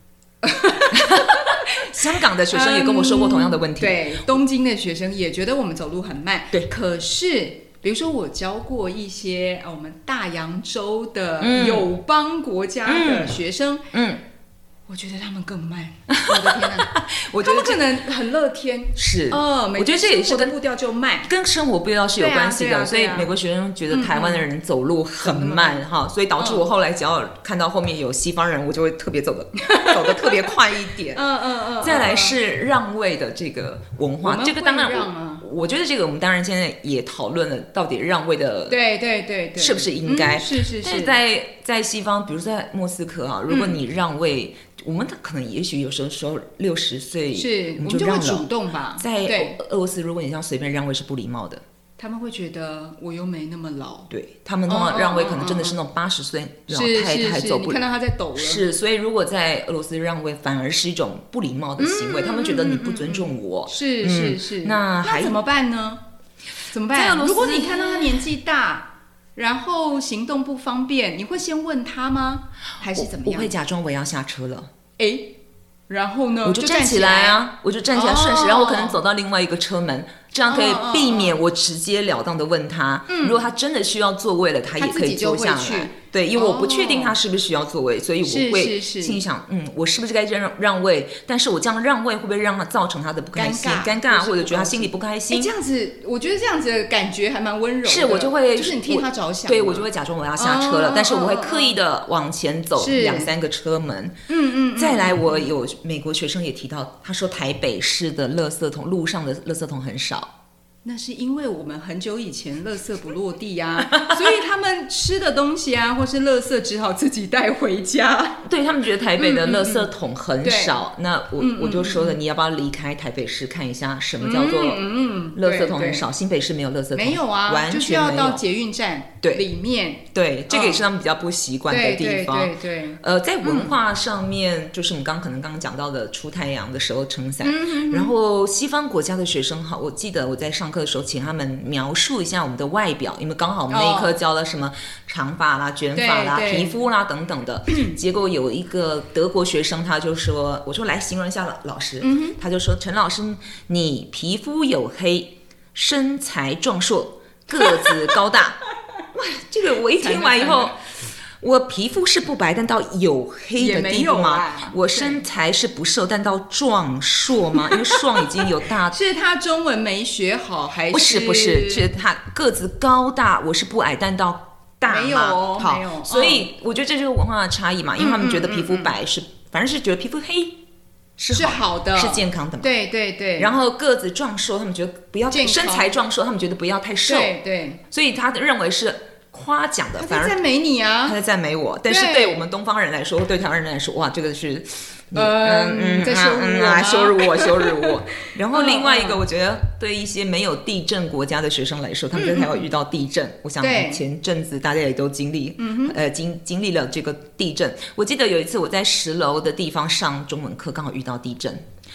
香港的学生也跟我说过同样的问题。嗯对，东京的学生也觉得我们走路很慢。对可是。比如说，我教过一些呃，我们大洋洲的嗯友邦国家的学生，嗯，我觉得他们更慢。我的天 哪，我觉他得们可能很乐天，是。哦，我觉得这也是跟步调就慢，跟生活步调是有关系对的，啊对啊所对以啊嗯美国学生觉得台湾的人走路很慢哈，所以导哦致我后来只要看到后面有西方人，我就会特别走的走的特别快一点。嗯嗯嗯。再来嗯是让位的这个文我化，们这个当然会让啊吗我，我觉得这个我们当然现在也讨论了，到底让位的对对对对，是不是应该嗯是是但是是，在在西方，比如在莫斯科嗯啊，如果你让位，我们可能也许有时候时候六十岁是我你们就会让主了。动吧？在对，俄俄罗斯，如果你这样随便让位是不礼貌的。他们会觉得我又没那么老，对他们哦通常让位可能真的哦是那种八十岁老是太是太是，走你不看到他在抖了，是，所以如果在俄罗斯让位反而是一种不礼貌的行为，他们觉得你不尊重我。是嗯是是，那那还怎么办呢？怎么在俄办？罗斯如果你看到他年纪大。然后行动不方便，你会先问他吗？还是怎么我我样会？假装我要下车了，哎，然后呢？我就站起起来！啊，我就站起来顺势，哦然后我可能走到另外一个车门，这样可以哦哦哦避免我直截了当的问他。如果他真的需要座位了，他嗯他也自可己以就坐会下去来。对，因为我不确定哦他是不是需要座位，所以是我会是是心里想，嗯，我是不是该让让位？但是我这样让位会不会让他造成他的不开心、尴尬或尴尬，是或不者觉得高他兴心里不开哎，心这？样子，我觉得这样子的感觉还蛮温柔的。是我就会就是你替他着想嘛，对，我就会假装我要下车了，哦但是我会哦哦刻意的往前走是两三个车门。嗯嗯嗯，再来，我有美国学生也提到，他说台北市的垃圾桶路上的垃圾桶很少，那是因为我们很久以前垃圾不落地呀、 所以他们吃的东西啊，或是垃圾只好自己带回家。对他们觉得台北的垃圾桶很嗯对嗯少。那我我就说了，你要不要离开台北市看一下什么叫做嗯垃圾桶很，少？新北市没有垃圾对桶，对没有啊，完就是全要没到有。捷运站对里面，对，这个也嗯是他们比较不习惯的对地对方。对对，呃，在嗯文化上面，就是我们刚可能刚刚嗯讲到的出太阳的时候撑伞，然后西方国家的学生哈，我记得我在上课的时候，请他们描述一下我们的外表，因为刚好我们那一课教了什么长发啦、卷发啦、哦对对皮肤啦等等 的。结果有一个德国学生，他就说：“我说来形容一下老老师。嗯他就说：“陈老师，你皮肤黝黑，身材壮硕，个子高大。” 哇，这个我一听完以后。我皮肤是不白，但到黝黑也的没地步有吗？啊我对身材是不瘦，但到壮 硕吗？因为壮已经有大是他中文没学好还是？不是不是，是他个子高大，我是不矮，但到大没有嘛哦好没有嗯所以我觉得这就是文化的差异嘛，因为他们觉得皮肤白是，反正是觉得皮肤黑是是好好的，是健康的嘛。对对对，然后个子壮硕，他们觉得不要健太康身材壮硕，他们觉得不要太瘦，对对，所以他认为是夸奖的，他反在而赞美你他啊。在赞美我。但是对对我们东方人来说，对台湾人来说，哇，这个是你嗯在羞辱嗯我啊吗羞辱我，羞辱 我。然后嗯另外一个，嗯我觉得对一些没有地震国家的学生来说，他们在台湾遇到地震，我想对嗯前阵子大家也都经历，呃，经经历了这个地震。我记得有一次我在十楼的地方上中文课，刚好遇到地震，